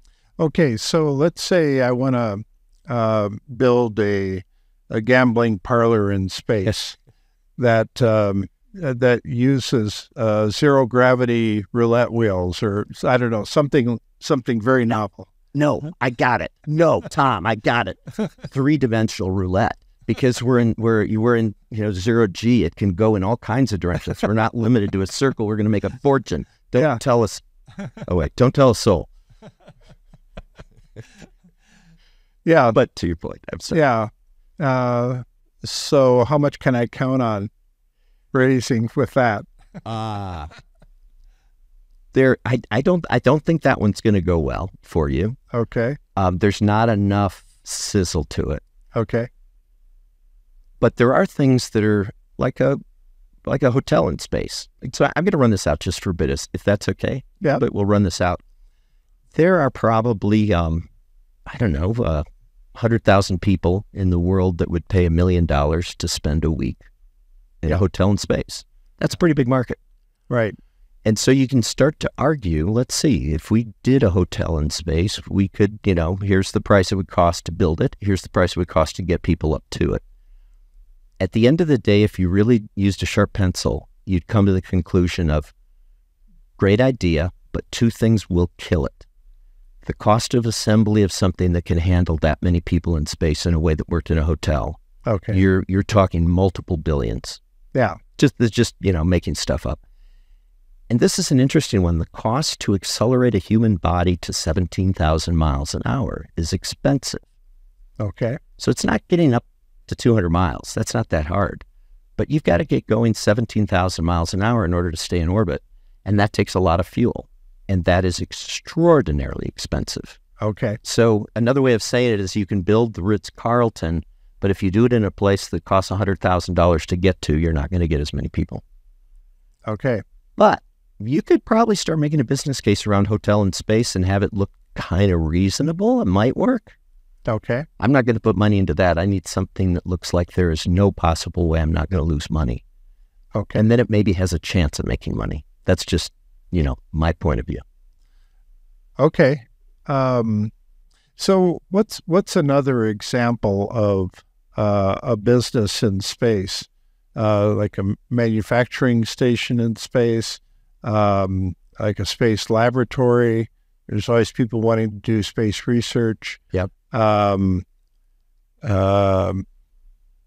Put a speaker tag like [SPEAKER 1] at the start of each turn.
[SPEAKER 1] okay. So let's say I want to uh, build a a gambling parlor in space that um, that uses uh, zero gravity roulette wheels, or I don't know something something very novel.
[SPEAKER 2] No, I got it. No, Tom, I got it. Three dimensional roulette. because we're in we're you were in you know zero G. It can go in all kinds of directions. We're not limited to a circle. We're going to make a fortune. Don't
[SPEAKER 1] Yeah.
[SPEAKER 2] tell us. Oh wait, don't tell us soul.
[SPEAKER 1] Yeah,
[SPEAKER 2] But to your point, I'm sorry.
[SPEAKER 1] yeah. Uh, so how much can I count on raising with that?
[SPEAKER 2] Ah. There, I, I don't, I don't think that one's going to go well for you.
[SPEAKER 1] Okay,
[SPEAKER 2] Um, there's not enough sizzle to it,
[SPEAKER 1] okay,
[SPEAKER 2] but there are things that are like a, like a hotel in space. So I'm going to run this out just for a bit, if if that's okay.
[SPEAKER 1] Yeah.
[SPEAKER 2] But we'll run this out. There are probably, um, I don't know, uh, hundred thousand people in the world that would pay a million dollars to spend a week in
[SPEAKER 1] Yeah.
[SPEAKER 2] a hotel in space. That's a pretty big market.
[SPEAKER 1] right.
[SPEAKER 2] And so you can start to argue, let's see, if we did a hotel in space, we could, you know, here's the price it would cost to build it, here's the price it would cost to get people up to it. At the end of the day, if you really used a sharp pencil, you'd come to the conclusion of great idea, but two things will kill it. The cost of assembly of something that can handle that many people in space in a way that worked in a hotel.
[SPEAKER 1] Okay,
[SPEAKER 2] You're you're talking multiple billions
[SPEAKER 1] yeah,
[SPEAKER 2] just just you know making stuff up. And this is an interesting one. The cost to accelerate a human body to seventeen thousand miles an hour is expensive.
[SPEAKER 1] okay,
[SPEAKER 2] So it's not getting up to two hundred miles. That's not that hard. But you've got to get going seventeen thousand miles an hour in order to stay in orbit, and that takes a lot of fuel, and that is extraordinarily expensive.
[SPEAKER 1] okay,
[SPEAKER 2] So another way of saying it is you can build the Ritz Carlton, but if you do it in a place that costs hundred thousand dollars to get to, you're not going to get as many people.
[SPEAKER 1] okay,
[SPEAKER 2] But you could probably start making a business case around hotel and space and have it look kind of reasonable. It might work.
[SPEAKER 1] okay,
[SPEAKER 2] I'm not going to put money into that. I need something that looks like there is no possible way I'm not going to lose money.
[SPEAKER 1] okay.
[SPEAKER 2] And then it maybe has a chance of making money. That's just, you know, my point of view.
[SPEAKER 1] Okay. Um, so what's what's another example of uh, a business in space, uh, like a manufacturing station in space, um, like a space laboratory? There's always people wanting to do space research.
[SPEAKER 2] Yep.
[SPEAKER 1] Um, um,